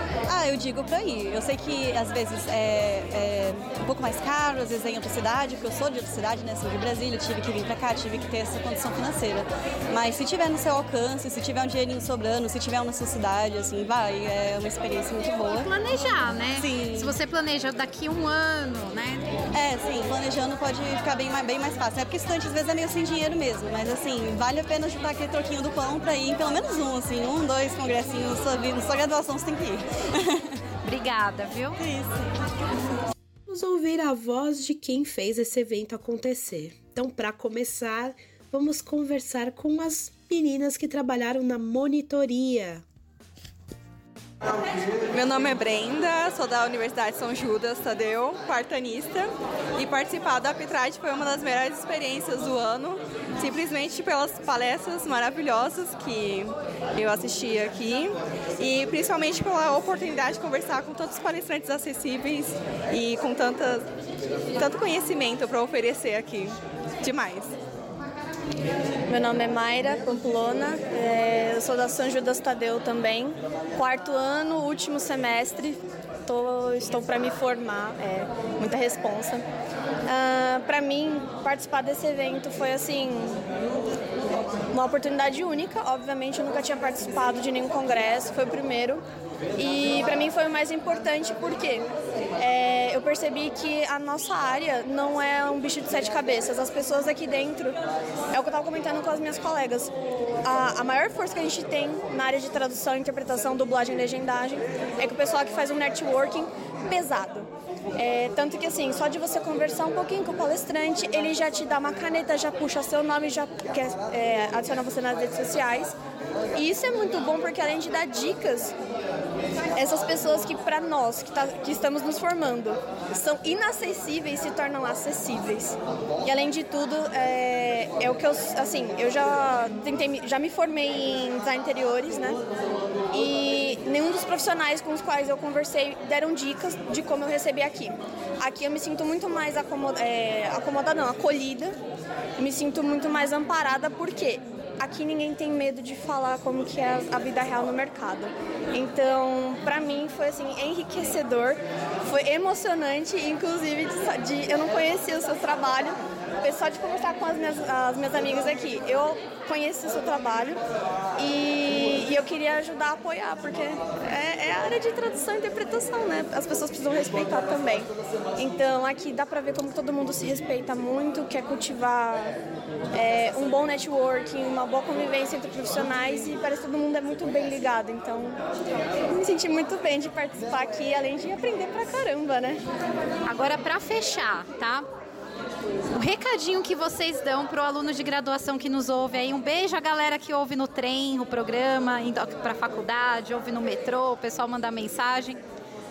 Ah, eu digo para ir. Eu sei que às vezes é, é, um pouco mais caro, às vezes é em outra cidade, porque eu sou de outra cidade, né? Sou de Brasília, tive que vir para cá, tive que ter essa condição financeira. Mas se tiver no seu alcance, se tiver um dinheirinho sobrando, se tiver uma necessidade, assim, vai. É uma experiência muito boa. E planejar, né? Sim. Se você planeja daqui um ano, né? É, sim, planejando pode ficar bem, bem mais fácil. É porque estudante às vezes é meio sem dinheiro mesmo, mas assim, vale a pena juntar aquele troquinho do pão para ir em pelo menos um, assim, um, dois congressinhos, sua, sua graduação você tem que ir. Obrigada, viu? Isso. Vamos ouvir a voz de quem fez esse evento acontecer. Então, para começar, vamos conversar com as meninas que trabalharam na monitoria. Meu nome é Brenda, sou da Universidade São Judas Tadeu, quartanista, e participar da arbitragem foi uma das melhores experiências do ano, simplesmente pelas palestras maravilhosas que eu assisti aqui e principalmente pela oportunidade de conversar com tantos palestrantes acessíveis e com tanta, tanto conhecimento para oferecer aqui. Demais. Meu nome é Mayra Pamplona, é, eu sou da São Judas Tadeu também. Quarto ano, último semestre, tô, estou para me formar, é muita responsa. Uh, para mim, participar desse evento foi assim uma oportunidade única. Obviamente, eu nunca tinha participado de nenhum congresso, foi o primeiro. E para mim foi o mais importante porque é, eu percebi que a nossa área não é um bicho de sete cabeças. As pessoas aqui dentro, é o que eu estava comentando com as minhas colegas. A, a, maior força que a gente tem na área de tradução, interpretação, dublagem e legendagem é que o pessoal que faz um networking pesado. É, tanto que assim, só de você conversar um pouquinho com o palestrante, ele já te dá uma caneta, já puxa seu nome, já quer é, adicionar você nas redes sociais. E isso é muito bom porque além de dar dicas, essas pessoas que para nós que, tá, que estamos nos formando são inacessíveis se tornam acessíveis. E além de tudo, é, é o que eu assim, eu já tentei, já me formei em design interiores, né? E nenhum dos profissionais com os quais eu conversei deram dicas de como eu recebi aqui. Aqui eu me sinto muito mais acomoda, é, acomodada, não, acolhida. Me sinto muito mais amparada porque aqui ninguém tem medo de falar como que é a vida real no mercado. Então, para mim foi assim enriquecedor, foi emocionante, inclusive de, de eu não conhecia o seu trabalho, só de conversar com as minhas, as minhas amigas aqui. Eu conheci o seu trabalho e, e eu queria ajudar a apoiar, porque é, é, a área de tradução e interpretação, né? As pessoas precisam respeitar também. Então aqui dá pra ver como todo mundo se respeita muito, quer cultivar é, um bom networking, uma boa convivência entre profissionais e parece que todo mundo é muito bem ligado. Então me senti muito bem de participar aqui, além de aprender pra caramba, né? Agora pra fechar, tá? O recadinho que vocês dão para o aluno de graduação que nos ouve aí. Um beijo à galera que ouve no trem o programa, para a faculdade, ouve no metrô, o pessoal manda mensagem.